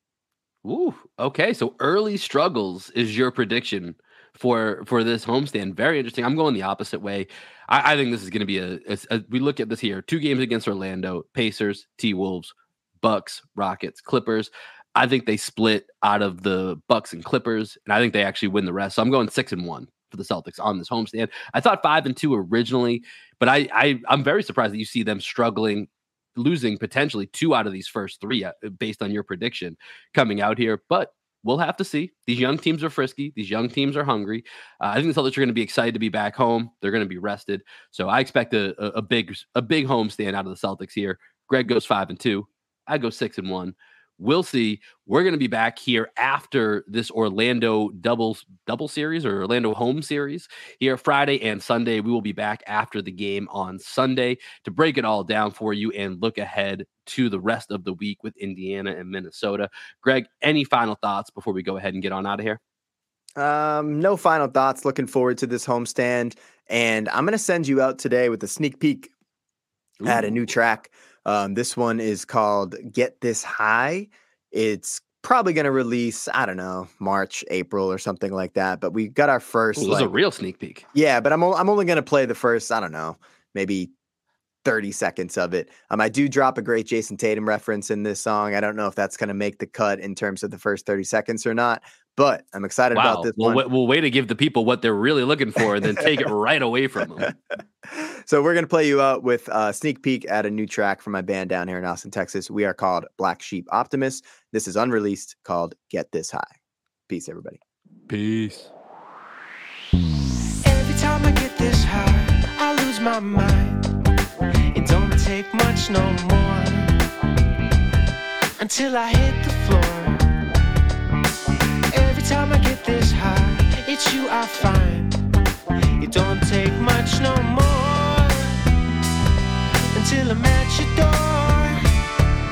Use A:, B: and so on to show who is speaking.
A: Ooh, okay. So early struggles is your prediction for for this homestand. Very interesting. I'm going the opposite way. I, I think this is going to be a, a, a, We look at this here: two games against Orlando, Pacers, T Wolves, Bucks, Rockets, Clippers. I think they split out of the Bucks and Clippers, and I think they actually win the rest. So I'm going six and one for the Celtics on this homestand. I thought five and two originally, but I, I I'm very surprised that you see them struggling, losing potentially two out of these first three uh, based on your prediction coming out here. But we'll have to see. These young teams are frisky. These young teams are hungry. Uh, I think the Celtics are going to be excited to be back home. They're going to be rested. So I expect a, a, a big a big home stand out of the Celtics here. Greg goes five and two. I go six and one. We'll see. We're going to be back here after this Orlando double double series or Orlando home series here Friday and Sunday. We will be back after the game on Sunday to break it all down for you and look ahead to the rest of the week with Indiana and Minnesota. Greg, any final thoughts before we go ahead and get on out of here?
B: Um, no final thoughts. Looking forward to this homestand, and I'm going to send you out today with a sneak peek Ooh. at a new track um, this one is called Get This High. It's probably going to release, I don't know, March, April, or something like that. But we got our first.
A: Ooh, like, a real sneak peek.
B: Yeah, but I'm, o- I'm only going to play the first, I don't know, maybe 30 seconds of it. Um, I do drop a great Jayson Tatum reference in this song. I don't know if that's going to make the cut in terms of the first 30 seconds or not, but I'm excited wow. about this
A: well,
B: one.
A: We'll wait to give the people what they're really looking for and then take it right away from them.
B: So we're going to play you out with a sneak peek at a new track from my band down here in Austin, Texas. We are called Black Sheep Optimist. This is unreleased called Get This High. Peace, everybody.
A: Peace.
C: Every time I get this high, I lose my mind. It don't take much no more until I hit the it's you I find. It don't take much no more until I'm at your door.